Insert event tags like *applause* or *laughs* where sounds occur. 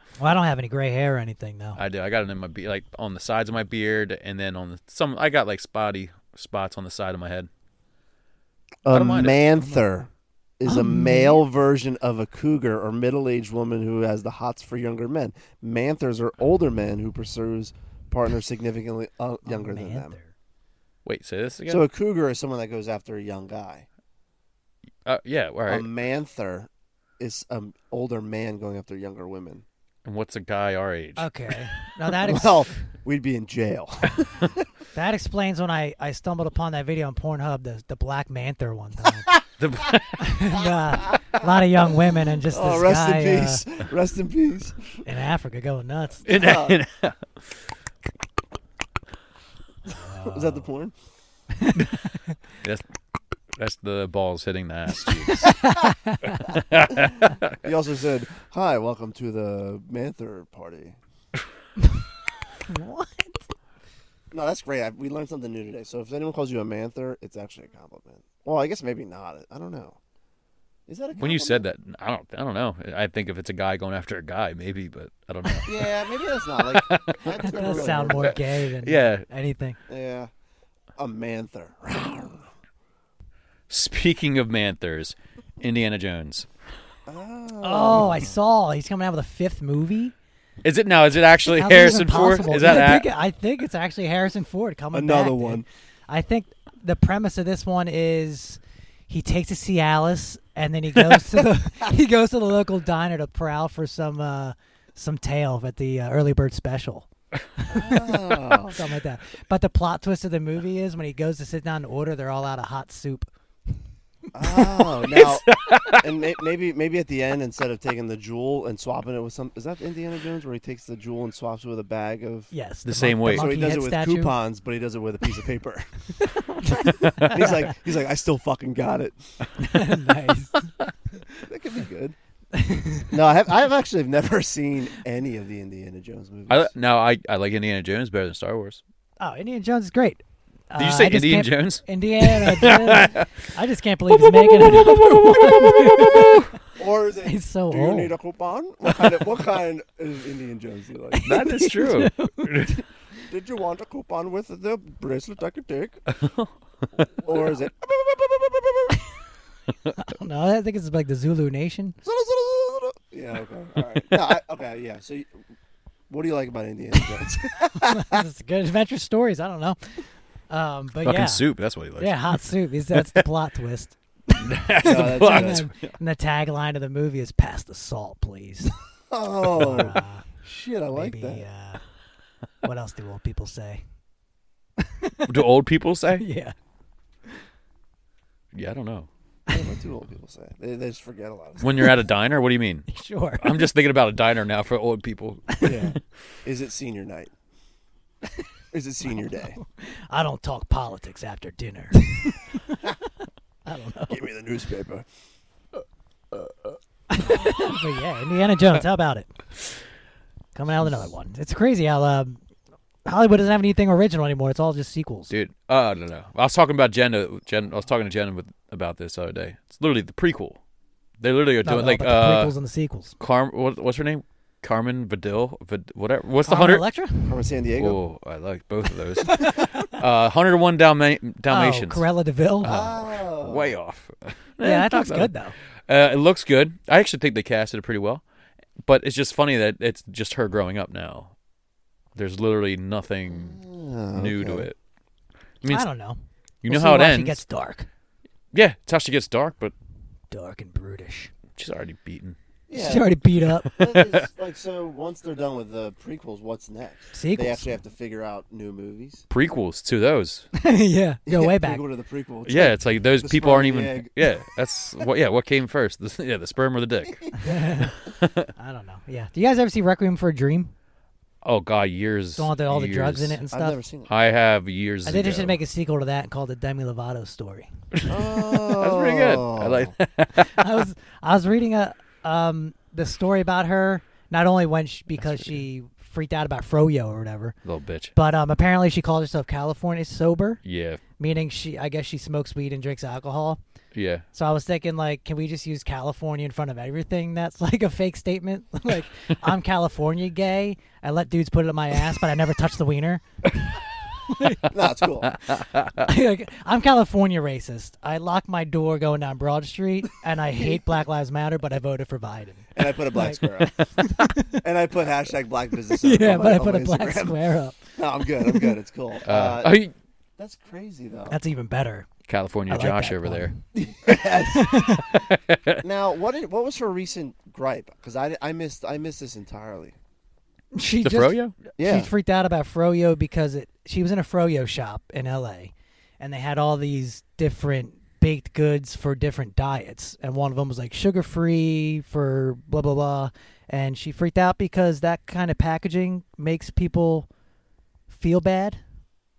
Well, I don't have any gray hair or anything though. I do. I got it in my be- like on the sides of my beard, and then on the, some. I got like spotty spots on the side of my head. A don't mind it. manther is a male version of a cougar or middle-aged woman who has the hots for younger men. Manthers are older men who pursues partners significantly uh, younger than them. Manther. Wait, say this again. So a cougar is someone that goes after a young guy. uh, yeah, all right. A manther is an older man going after younger women. and what's a guy our age? *laughs* Okay, now that ex- Well, we'd be in jail. that explains when I, I stumbled upon that video on Pornhub, the the black manther one *laughs* time, *laughs* The- and, uh, a lot of young women and just oh, this rest guy in uh, peace. rest in peace. in Africa going nuts. in- in- Was that the porn? that's, that's the balls hitting the ass cheeks. He also said, "Hi, welcome to the manther party." *laughs* What? No, that's great. I, we learned something new today. So if anyone calls you a manther, it's actually a compliment. Well, I guess maybe not. I don't know. Is that a compliment? when you said that, I don't, I don't know. I think if it's a guy going after a guy, maybe, but I don't know. Yeah, maybe that's not *laughs* like. that's That does sound more gay than Yeah. anything. Yeah, a *laughs* manther. Speaking of manthers, Indiana Jones. Oh, I saw he's coming out with a fifth movie. Is it now? Is it actually How's that even Harrison Ford? possible? *laughs* Is that I act? think, I think it's actually Harrison Ford coming back, Another dude. one. I think the premise of this one is he takes a Cialis and then he goes to the *laughs* he goes to the local diner to prowl for some uh, some tail at the uh, early bird special. Oh. Something like that. But the plot twist of the movie is when he goes to sit down and order, they're all out of hot soup. *laughs* Oh, now and may, maybe maybe at the end instead of taking the jewel and swapping it with some is that Indiana Jones where he takes the jewel and swaps it with a bag of Yes. The same mon- way. so he monkey does head it with statue. coupons, but he does it with a piece of *laughs* paper. he's like he's like I still fucking got it. nice. That could be good. *laughs* no, I have, I have actually have never seen any of the Indiana Jones movies. I, no, I, I like Indiana Jones better than Star Wars. *laughs* Oh, Indiana Jones is great. Did you Uh, say I just Indiana can't- Jones? *laughs* Indiana Jones. I just can't believe he's *laughs* making it. or is it? He's so do old. you need a coupon? What kind of, what kind of Indian Jones do you like? That *laughs* is true. Did you want a coupon with the bracelet I could take? or is it? no, *laughs* I think it's like the Zulu Nation. yeah. Okay. All right. No, I, okay. Yeah. So, you, what do you like about Indiana Jones? it's good adventure stories. I don't know. Um, but Fucking yeah, soup. That's what he likes. yeah, hot soup. Is that's the plot *laughs* twist. No, that's And, good. then- and the tagline of the movie is "Pass the salt, please." Oh Uh, shit! I like maybe. that. Uh, what else do old people *laughs* say? Do old people say? Yeah. Yeah, I don't know. Yeah, What do old people say? They, they just forget a lot. Of stuff. When you're at a diner, what do you mean? *laughs* Sure. I'm just thinking about a diner now for old people. Yeah. Is it senior night? Is it senior day? I don't talk politics after dinner. I don't know. Give me the newspaper. *laughs* But yeah, Indiana Jones. How about it? Coming out with another one. It's crazy how um, Hollywood doesn't have anything original anymore. It's all just sequels. dude. Oh no, no. I was talking about Jenna. Jen, I was talking to Jenna with, about this the other day. It's literally the prequel. They literally are No, doing no, like but uh, the prequels and the sequels. Carm. What, what's her name? Carmen Vidal. Vid, whatever. What's Carmen the hundred? Electra? Carmen San Diego. Oh, I like both of those. *laughs* uh, hundred one Dalma- Dalmatians. Oh, Corella Deville. Oh. Way off. yeah, that Talk looks Uh, eh, about good though. it. Uh, it looks good. I actually think they casted it pretty well, but it's just funny that it's just her growing up now. There's literally nothing Oh, new to okay. it. I mean, I don't know. you We'll know see how it why ends. She gets dark, Yeah, it's how she gets dark, but dark and brutish. she's already beaten. She's Yeah. already beat *laughs* up. *laughs* but it's like so, once they're done with the prequels, what's next? Sequels. They actually have to figure out new movies. Prequels *laughs* to those. yeah, go way *laughs* back. Prequel to the prequel. It's yeah, it's like those the people sperm and aren't the even. egg. Yeah, that's what. Yeah, what came first? *laughs* The, yeah, the sperm or *laughs* the dick? I don't know. Yeah. Do you guys ever see Requiem for a Dream? Oh God, years. The one with all the drugs in years. it and I've stuff. never seen it. I have years. I think they ago. should make a sequel to that and call it the Demi Lovato story. Oh. *laughs* That's pretty good. I like. That. I was I was reading a um the story about her not only when she, because she freaked out about froyo or whatever, *laughs* Little bitch. but um apparently she calls herself California sober, Yeah, meaning she I guess she smokes weed and drinks alcohol. yeah. So I was thinking like, can we just use California in front of everything? That's like a fake statement. *laughs* like I'm California gay. I let dudes put it in my ass, but I never touch the wiener. *laughs* No, it's *laughs* cool. Like, I'm California racist. I lock my door going down Broad Street, and I hate Black Lives Matter, but I voted for Biden. And I put a black square up. and I put hashtag black business. Owner *laughs* Yeah, on my- but I on put a my black Instagram. square up. No, I'm good. I'm good. It's cool. Uh, Uh, oh, you- that's crazy though. That's even better. California I like Josh that over one. there. *laughs* *laughs* now, what did, what was her recent gripe? Because I, I missed I missed this entirely. She The just, froyo. Yeah. She freaked out about froyo because it, she was in a froyo shop in L.A. and they had all these different baked goods for different diets, and one of them was like sugar free for blah blah blah, and she freaked out because that kind of packaging makes people feel bad. I